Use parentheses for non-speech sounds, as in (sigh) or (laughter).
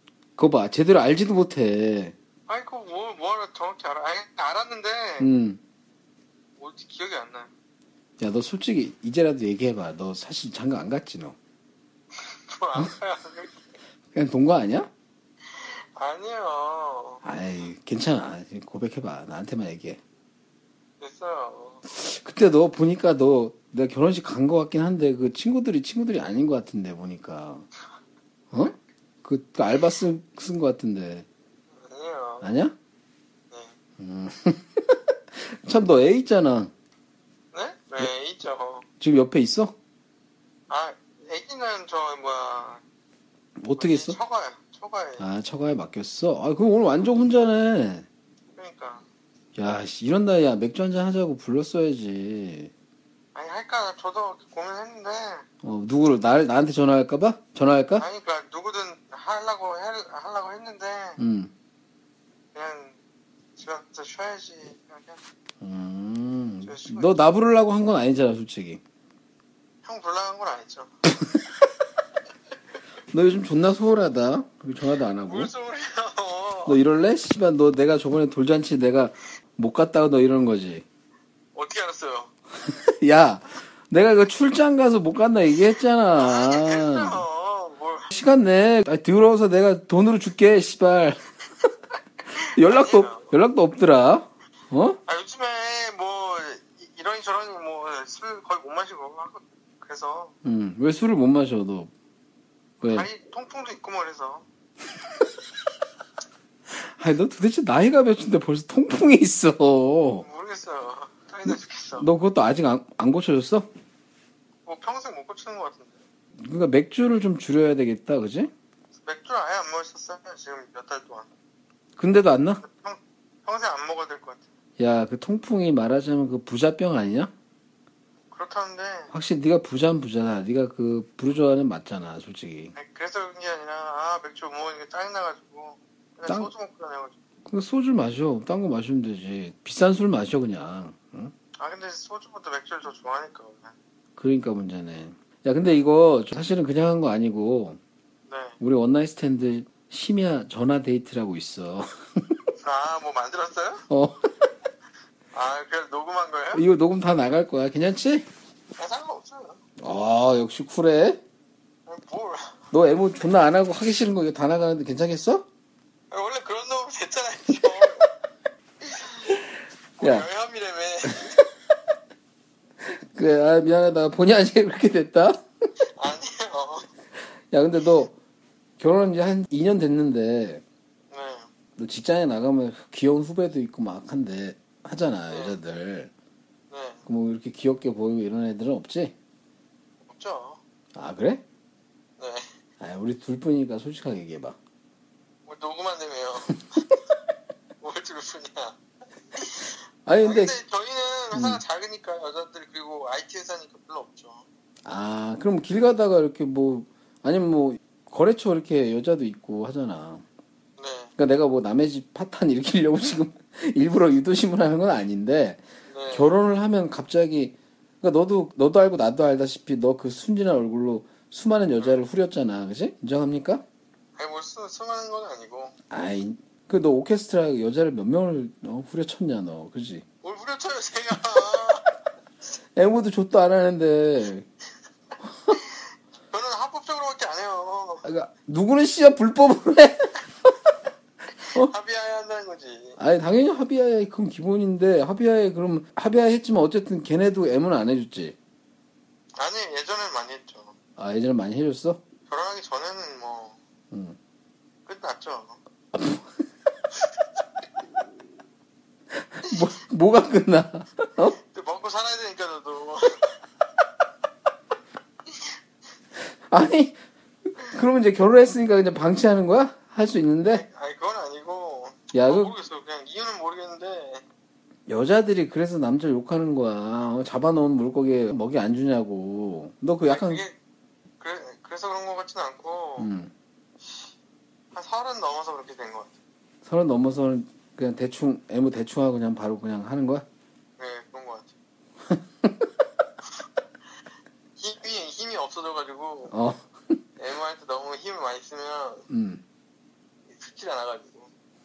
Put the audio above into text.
그거 봐 제대로 알지도 못해 아니 그거 뭐, 뭐 알아 정확히 알아 아니 알았는데 음야너 뭐지 기억이 안 나요 (laughs) 솔직히 이제라도 얘기해봐 너 사실 장가 안 갔지 너뭐 뭘안 가요 그냥 돈 거 아니야? 아니에요 아이 괜찮아 고백해봐 나한테만 얘기해 됐어요 그때 너 보니까 너 내가 결혼식 간 거 같긴 한데 그 친구들이 친구들이 아닌 것 같은데 보니까 어? 그, 그 알바 쓴 거 같은데 아니에요 아니야? 음. 네 (laughs) 참 너 애 있잖아 네? 네, 있죠. 지금 옆에 있어? 아, 애기는 저, 뭐야. 어떻게 있어? 처가요, 처가에. 아 처가에 맡겼어? 아 그럼 오늘 완전 혼자네 그러니까. 야 씨, 이런 날야 맥주 한잔 하자고 불렀어야지 아니, 할까? 저도 고민했는데. 어 누구를 나, 나한테 전화할까봐? 전화할까? 아니, 그니까, 누구든 하려고, 해, 하려고 했는데. 음, 그냥, 집에 가서 쉬어야지. 그냥 음. 너나 부르려고 한 건 아니잖아 솔직히 형 불러간 건 아니죠. 너 요즘 존나 소홀하다 전화도 안 하고 뭘 소리요. 너 이럴래? 씨발 너 내가 저번에 돌잔치 내가 못 갔다고 너 이러는 거지. (laughs) 어떻게 알았어요? 야, 내가 그 출장 가서 못 간다 아니, 뭐, 얘기했잖아. 됐어요. 뭘. 시간 내. 아, 더러워서 내가 돈으로 (laughs) 줄게, 씨발. 연락도 없- 연락도 없더라. 어? 아, 요즘에 이러니 저러니 뭐 술 거의 못 마시고 하고 그래서 음, 왜 술을 못 마셔, 너? 왜? 다리 통풍도 있고 뭐 그래서 아니, 너 도대체 나이가 몇인데 벌써 통풍이 있어. 너 모르겠어요. 다리다 죽겠어. 그것도 아직 안, 안 고쳐졌어? 뭐 평생 못 고치는 것 같은데. 그러니까 맥주를 좀 줄여야 되겠다, 그지? 맥주를 아예 안 마셨어요. 지금 몇 달 동안. 근데도 안 나? 평, 평생 안 먹어야 될 것 같아요. 야, 그 통풍이 말하자면 그 부자병 아니냐? 그렇다는데 확실히 네가 부자는 부자다. 네가 그 부르주아는 맞잖아, 솔직히. 아니, 그래서 그런 게 아니라 아 맥주 못 먹으니까 짜증 나가지고 그냥 짠? 소주 먹고 다녀가지고 그 소주 마셔. 딴 거 마시면 되지. 비싼 술 마셔, 그냥. 응? 아 근데 소주보다 맥주를 더 좋아하니까 그냥. 그러니까 문제네. 야, 근데 이거 사실은 그냥 한 거 아니고 네. 우리 원나잇 스탠드 심야 전화 데이트라고 있어. (laughs) 아 뭐 만들었어요? 어, 아 그래서 녹음한 거예요? 이거 녹음 다 나갈 거야. 괜찮지? 아 상관없어요. 아, 역시 쿨해. 아니, 뭘 너 애무 뭐 존나 안 하고 하기 싫은 거 이거 다 나가는데 괜찮겠어? 아니, 원래 그런 녹음 됐잖아요. 뭐 야. 여혐이라며 그래, 아, 미안하다. 본의 아니게 그렇게 됐다. 아니에요. 야, 근데 너 결혼한 지 한 2년 됐는데 네. 너 직장에 나가면 귀여운 후배도 있고 막 한데 하잖아, 여자들. 네. 그뭐 이렇게 귀엽게 보이고 이런 애들은 없지? 없죠. 아, 그래? 네. 아, 우리 둘뿐이니까 솔직하게 얘기해봐. 뭐 (laughs) 녹음한다며요. 뭘 들을 뿐이야. 아니, 근데, 근데, 음. 저희는 회사가 작으니까 여자들 그리고 IT 회사니까 별로 없죠. 아, 그럼 길 가다가 이렇게 뭐, 아니면 뭐, 거래처 이렇게 여자도 있고 하잖아. 네. 그러니까 내가 뭐 남의 집 파탄 (laughs) 일으키려고 지금 일부러 유도심을 하는 건 아닌데, 네. 결혼을 하면 갑자기 그러니까 너도 너도 알고 나도 알다시피 너 그 순진한 얼굴로 수많은 여자를 후렸잖아, 그지? 인정합니까? 아니 뭐 쓰, 쓰는 건 아니고 아이, 그 너 오케스트라 여자를 몇 명을 어, 후려쳤냐 너, 그지? 뭘 후려쳐요 (laughs) 제가. 애무도 좆도 안 하는데, 저는 합법적으로밖에 안 해요. 아, 그러니까 누구는 씨야 불법으로 해? 어? 합의해야 한다는 거지. 아니 당연히 합의하에 그건 기본인데 합의하에 그럼 합의하에 했지만 어쨌든 걔네도 애무는 안 해줬지. 아니 예전엔 많이 했죠. 아 예전에 많이 해줬어? (laughs) 결혼하기 전에는 뭐 응. 음. 끝났죠. 뭐 뭐가 끝나? (laughs) 어? 근데 먹고 살아야 되니까 (laughs) 저도 아니 그러면 이제 결혼했으니까 그냥 방치하는 거야? 할 수 있는데? 아니 그건 아니고 야, 뭐 그- 모르겠어요. 그냥 이유는 모르겠는데 여자들이 그래서 남자 욕하는 거야. 어, 잡아놓은 물고기에 먹이 안 주냐고. 너 그 약간, 아니, 그게 그래, 그래서 그런 것 같진 않고 음, 한 서른 넘어서 그렇게 된 것 같아요. 서른 넘어서는 그냥 대충, 애무 대충 하고 그냥 바로 그냥 하는 거야? 네 그런 것 같아요. (laughs) 힘이 힘이 없어져가지고 어, 애무한테 너무 힘을 많이 쓰면 음. (laughs) 죽질 않아가지고